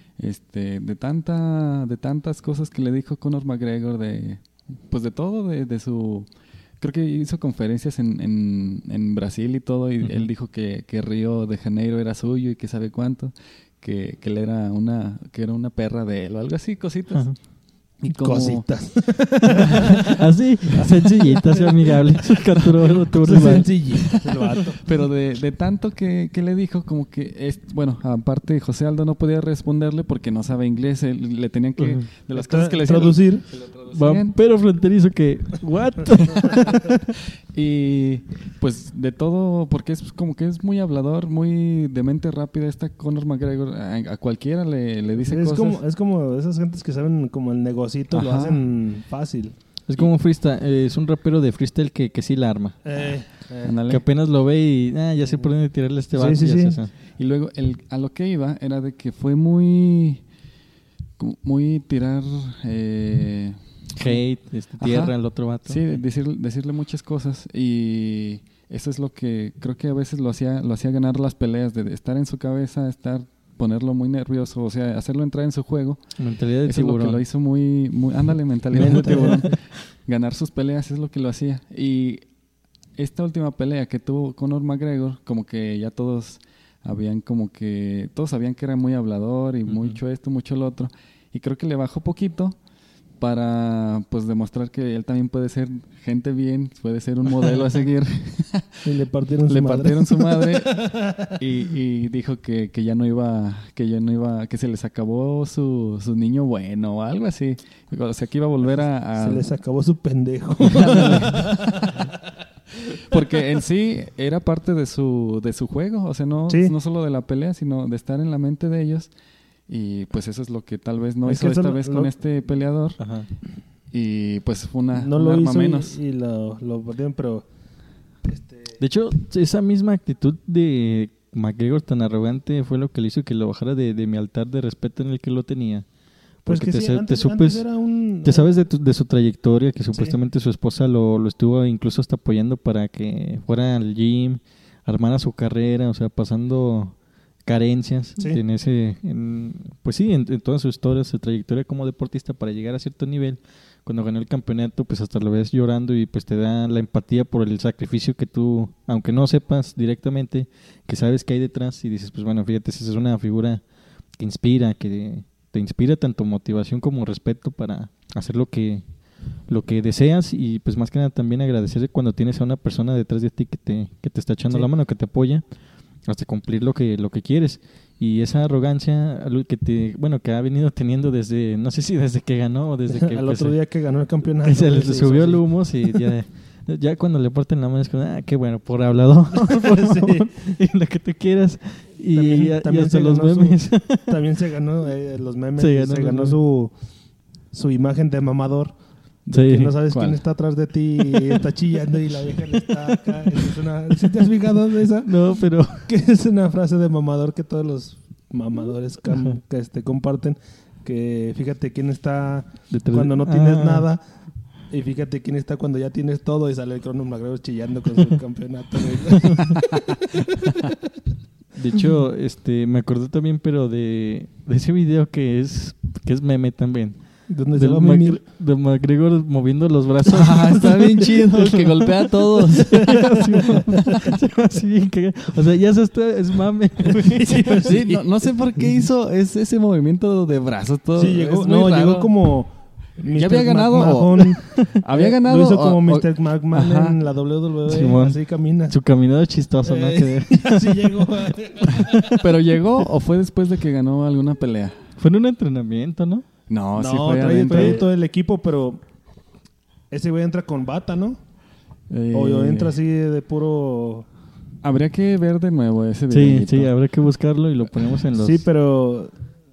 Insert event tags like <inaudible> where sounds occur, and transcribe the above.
Este, de tanta, de tantas cosas que le dijo Conor McGregor, de, pues de todo, de, de su, creo que hizo conferencias en, en, en Brasil y todo, y él dijo que, que Río de Janeiro era suyo y que sabe cuánto, que, que él era una, que era una perra de él o algo así, cositas. Y como- Cositas. <laughs> Así, sencillitas y amigables. <laughs> Capturó tu. Sencillito. <laughs> Pero de, de tanto que, que le dijo, como que, es, bueno, aparte José Aldo no podía responderle porque no sabe inglés, él- le tenían que, de las cosas que le decían, Traducir. Vampiro fronterizo que... ¿What? Y pues de todo, porque es como que es muy hablador, muy de mente rápida. Esta Conor McGregor a, a cualquiera le, le dice Es cosas. como, es como esas gentes que saben como el negocito, lo hacen fácil. Es como un freestyle, eh, es un rapero de freestyle que, que sí la arma. Eh, eh. Que apenas lo ve y ah, ya sé por dónde tirarle a este Sí, vato. sí, ya sí. sea. Y luego el, a lo que iba era de que fue muy, muy tirar, eh, Hate, este, tierra al otro vato. sí, decir, decirle muchas cosas y eso es lo que creo que a veces lo hacía, lo hacía ganar las peleas, de estar en su cabeza, estar ponerlo muy nervioso, o sea, hacerlo entrar en su juego. Mentalidad de es lo que tiburón. lo hizo muy, muy ándale, mentalidad de tiburón. Ganar sus peleas es lo que lo hacía. Y esta última pelea que tuvo Conor McGregor, como que ya todos habían como que, todos sabían que era muy hablador y mucho esto, mucho lo otro. Y creo que le bajó poquito para pues demostrar que él también puede ser gente bien, puede ser un modelo a seguir. <laughs> Y le partieron <laughs> su le madre. partieron su madre <laughs> y, y dijo que, que ya no iba, que ya no iba, que se les acabó su, su niño bueno o algo así. O sea que iba a volver a, a- Se les acabó su pendejo. porque en sí era parte de su, de su juego, o sea no, Sí. no solo de la pelea, sino de estar en la mente de ellos. Y pues eso es lo que tal vez no Es hizo esta vez lo- con este peleador. Ajá. Y pues fue una, no un lo arma hizo menos. y, lo, lo partieron, pero... Este, De hecho, esa misma actitud de McGregor tan arrogante fue lo que le hizo que lo bajara de, de mi altar de respeto en el que lo tenía. pues Porque que te, sí, sa- te antes, supes- antes era un... te sabes de, tu- de su trayectoria, que supuestamente su esposa lo, lo estuvo incluso hasta apoyando para que fuera al gym, armara su carrera, o sea, pasando carencias Sí. en ese, en- pues sí, en, en toda su historia, su trayectoria como deportista para llegar a cierto nivel. Cuando ganó el campeonato, pues hasta lo ves llorando y pues te da la empatía por el sacrificio que tú, aunque no sepas directamente, que sabes que hay detrás y dices, pues bueno, fíjate, esa es una figura que inspira, que te inspira tanto motivación como respeto para hacer lo que lo que deseas y pues más que nada también agradecer cuando tienes a una persona detrás de ti que te, que te está echando Sí. la mano, que te apoya hasta cumplir lo que, lo que quieres. Y esa arrogancia que te, bueno, que ha venido teniendo desde, no sé si desde que ganó o desde que <laughs> Al pues, otro día que ganó el campeonato. que se le se subió el humo y ya, <laughs> ya cuando le porten la mano es como, ah, qué bueno, por hablador, <laughs> por Sí. y lo que te quieras. Y, También- y también hasta se los ganó su- memes. También se ganó eh, los memes. Se Se ganó ganó, los memes. su, su imagen de mamador. Sí. No sabes ¿Cuál? quién está atrás de ti y está chillando y la vieja le está acá. Es una, ¿Sí te has fijado de esa? No, pero <laughs> Que es una frase de mamador que todos los mamadores que este, comparten. Que fíjate quién está detrás- cuando no tienes Ah, nada. Y fíjate quién está cuando ya tienes todo y sale el Crono McGregor chillando con su <laughs> campeonato. <laughs> De hecho, este, me acordé también, pero de, de ese video que es, que es meme también. ¿Dónde se Del va a mimir? Mac- de McGregor moviendo los brazos. <laughs> Ah, está bien <laughs> chido, el que golpea a todos. <laughs> Sí, cagado. o sea, ya se está, es mame. güey. Sí, no, no sé por qué hizo es, ese movimiento de brazos todo. Sí, llegó, es no, raro. llegó como. ¿Ya Mr. había ganado. Había Eh, ganado. Lo hizo como o- Mr. McMahon Ajá. en la WWE. Simón. Así camina. Su caminado chistoso, ¿no? Eh, Que- así llegó. pero llegó o fue después de que ganó alguna pelea. fue en un entrenamiento, ¿no? No, no, sí fue trae, todo el equipo, pero. Ese güey entra con bata, ¿no? Eh, O entra así de puro. Habría que ver de nuevo ese Sí, videíto. sí, habrá que buscarlo y lo ponemos en los... Sí, pero.